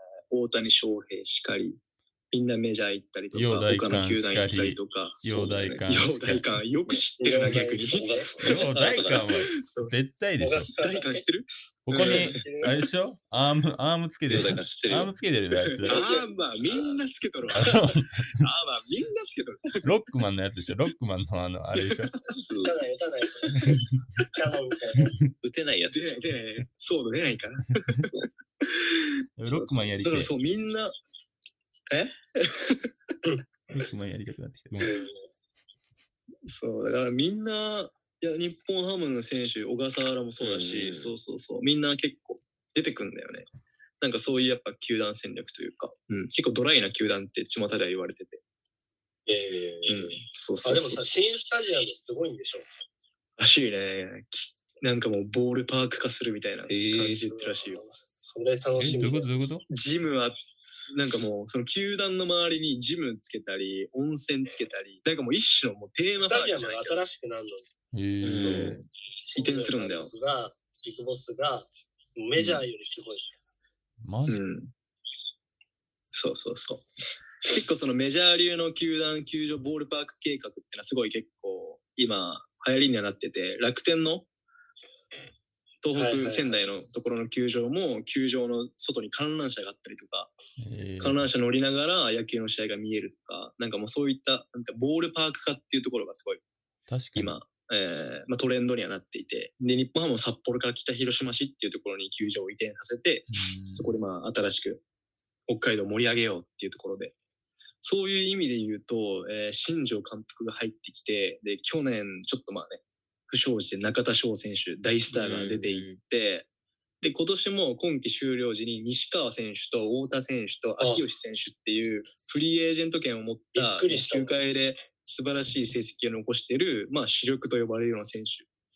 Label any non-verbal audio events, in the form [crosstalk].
大谷翔平しかり、みんなメジャー行ったりとか、陽大他館の球団行ったりとか。陽大館そうだよね陽大館、よく知ってるな、逆に。 [laughs] も大官はそう。絶対でしょ。大館知ってるここに、あれでしょアーム、アームつけて両る。大が知ってるアーよ。ムつけてるよ、あいつ。あーまあ、みんなつけとるわ。ああのーまあ、みんなつけとる。ロックマンのやつでしょロックマンのあの、あれで [laughs] しょそう打たない、打たない。キャノンみたいな。打てないや出つでなしょい、。出ない。そうだ、出ないかな。ロックマンやりだたい。からロそう、みんな、ックマンやりたくなってきた。ごめんそう、だからみんな、いや、日本ハムの選手、小笠原もそうだし、うんそうそうそう、みんな結構出てくんだよね。なんかそういうやっぱ球団戦略というか、うん、結構ドライな球団って巷では言われてて。えうん、そうあそうでもそさ、う。新スタジアムすごいんでしょらしいね。きなんかもうボールパーク化するみたいな感えーじってらしいよ。それ楽えしどういみうこだとどういうことジムは、なんかもう、その球団の周りにジムつけたり、温泉つけたり、なんかもう一種のもうテーマスパタージクアじゃムないけがど新しくなるのに、へそえう。移転するんだよ新庄監督が、ビッグボスが、メジャーよりすごいです。マジうん。そうそうそう。結構そのメジャー流の球団、球場、ボールパーク計画ってのはすごい結構今流行りにはなってて、楽天のはいはい東は北い仙台のところの球場も球場の外に観覧車があったりとか、へえ観覧車乗りながら野球の試合が見えるとか、なんかもうそういったなんかボールパーク化っていうところがすごい確かに。今、えーまあ、トレンドにはなっていて、で、日本ハムも札幌から北広島市っていうところに球場を移転させて、うんそこでまあ新しく北海道を盛り上げようっていうところで、そういう意味で言うと、えー新庄監督が入ってきて、で、去年ちょっとまあね、不祥事で中田翔選手、大スターが出ていって、で、今年も今季終了時に西川選手と太田選手と秋吉選手っていうフリーエージェント権を持ったびっくりした球界で素晴らしい成績を残している、まあ主力と呼ばれるような選手